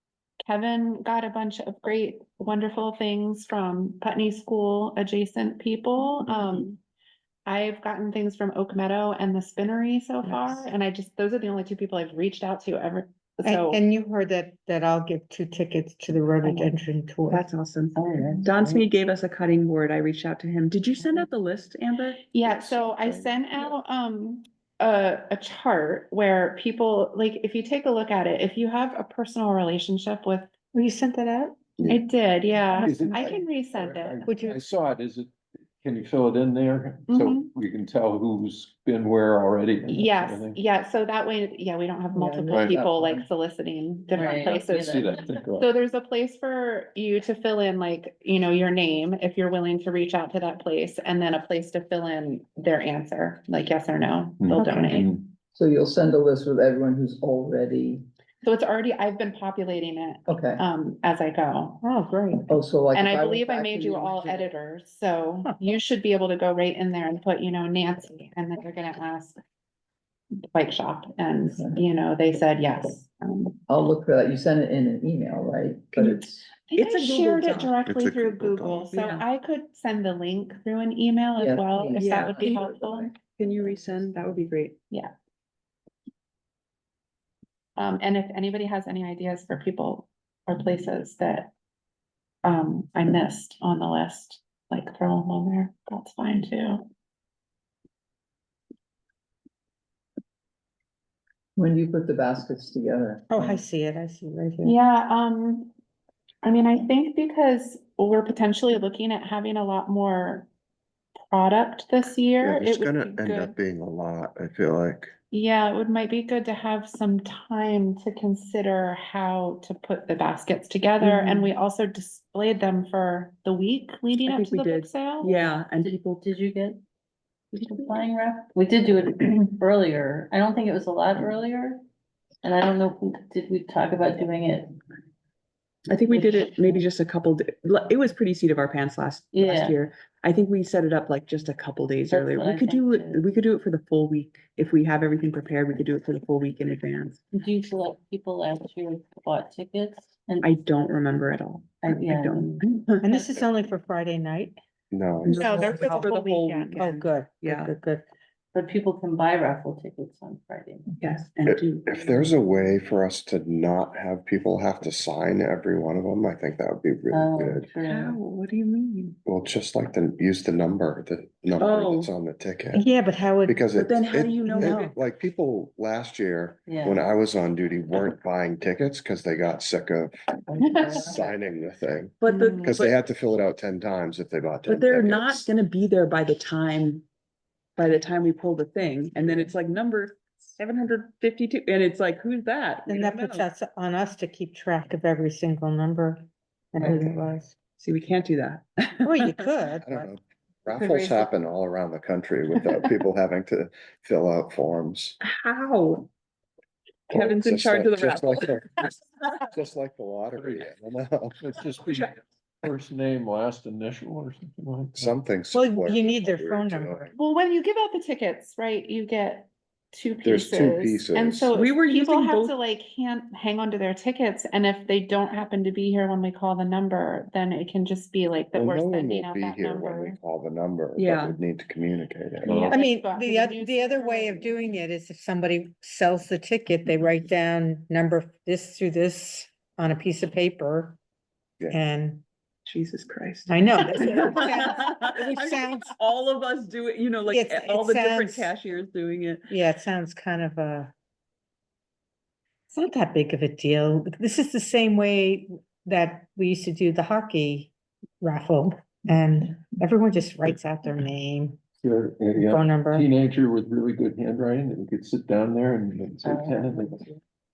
Kevin got a bunch of great, wonderful things from Putney School adjacent people. Um, I've gotten things from Oak Meadow and the Spinnery so far, Nice. and I just, those are the only two people I've reached out to ever, so. And, and you heard that, that I'll give two tickets to the rhododendron tour. That's awesome. yeah. Don Smee gave us a cutting board. I reached out to him. Did you send out the list, Amber? Yeah, Yes, so I um, sent yeah. out, um, a, a chart where people, like, if you take a look at it, if you have a personal relationship with, oh, Well, you sent that out? I did, yeah. Is it- I can resend it. Would you- I saw it, is it, can you fill it in there? So Mhm. we can tell who's been where already? and that sort of Yes, thing? yeah, so that way, yeah, we don't have Yeah, multiple Right. people like soliciting different Right. Don't do places. See that, think about it. So there's a place for you to fill in like, you know, your name, if you're willing to reach out to that place, and then a place to fill in their answer, like yes or no, they'll Okay. donate. Mm. So you'll send a list with everyone who's already, So it's already, I've been populating it okay. um as I go. Oh, great. Oh, so like. And if I went believe I back made to you the all original- editors, so Huh. you should be able to go right in there and put, you know, Nancy, and then you're gonna ask. the Bike shop, and you know, they said yes. Um, I'll look for that. You sent it in an email, right? But it's, I think It's I a Google shared it Doc. directly It's a through Google Doc. Google, so Yeah. I could send the link through an email Yeah, as well, if please. that Yeah. would be helpful. Can you resend? That would be great. Um, and if anybody has any ideas for people or places that. Um, I missed on the list, like throw them on there, that's fine too. when do you put the baskets together? Oh, I see it. I see it right here. Yeah, um, I mean, I think because we're potentially looking at having a lot more product this year. Yeah, it's it would gonna be end good- up being a lot, I feel like. Yeah, it would might be good to have some time to consider how to put the baskets together, and Mhm. we also displayed them for the week leading I up think to we the book did. sale. Yeah, and Did, did you get? the Flying rep? We did do it earlier. I don't think it was a lot earlier. And I don't know, if we- did we talk about doing it? I think we did it maybe just a couple, d- l- it was pretty seat of our pants last, Yeah. last year. I think we set it up like just a couple days That's earlier. what We I could do, think, it. too. we could do it for the full week. If we have everything prepared, we could do it for the full week in advance. Do you feel like people last year bought tickets? And I don't remember at all. I I yeah. don't. And this is only for Friday night? No, No, No, they're for the for the whole whole weekend. Oh, weekend. good. Yeah. Yeah, good, good. But people can buy raffle tickets on Friday. Yes, and do. if there's a way for us to not have people have to sign every one of them, I think that would be Oh, really good. How? true. What do you mean? Well, just like the, use the number, the number that's Oh. on the ticket. Yeah, but how would? Because But it, then how do it, you know? No. who- it- like people last year, when Yeah. I was on duty, weren't buying tickets because they got sick of signing the thing. But the. Because they but- had to fill it out ten times if they bought ten But they're not tickets. gonna be there by the time, by the time we pull the thing, and then it's like number seven hundred fifty-two, and it's like, who's that? We Then that don't puts know. us on us to keep track of every single number and who it Okay. was. See, we can't do that. Well, you could, but. I don't know. could Raffles raise the- happen all around the country without people having to fill out forms. How? Well, Kevin's in just charge of like- the just like raffle. the- Just like the lottery, I don't know, It's just be Sure. first name, last initial or something like that. something. Well, similar you to need what their we were phone doing. number. Well, when you give out the tickets, right, you get two There's pieces. two And pieces. so We were people using have both- to like hand, hang on to their tickets, and if they don't happen to be here when we call the number, then it can just be like that Well, we're no one sending will out be that here when we number. call the number, Yeah. but we'd need to communicate it. Yeah. I mean, Go out to the the other, the other way of newspaper. doing it is if somebody sells the ticket, they write down number this through this on a piece of paper. Yeah. And Jesus Christ. I know. that's- I mean, sounds- All of us do it, you know, like It's- all it the different sounds- cashiers doing it. Yeah, it sounds kind of uh It's not that big of a deal. This is the same way that we used to do the hockey raffle. And everyone just writes out their name, You're- yeah, phone number. Teenager with really good handwriting, that we could sit down there and they'd say ten and they'd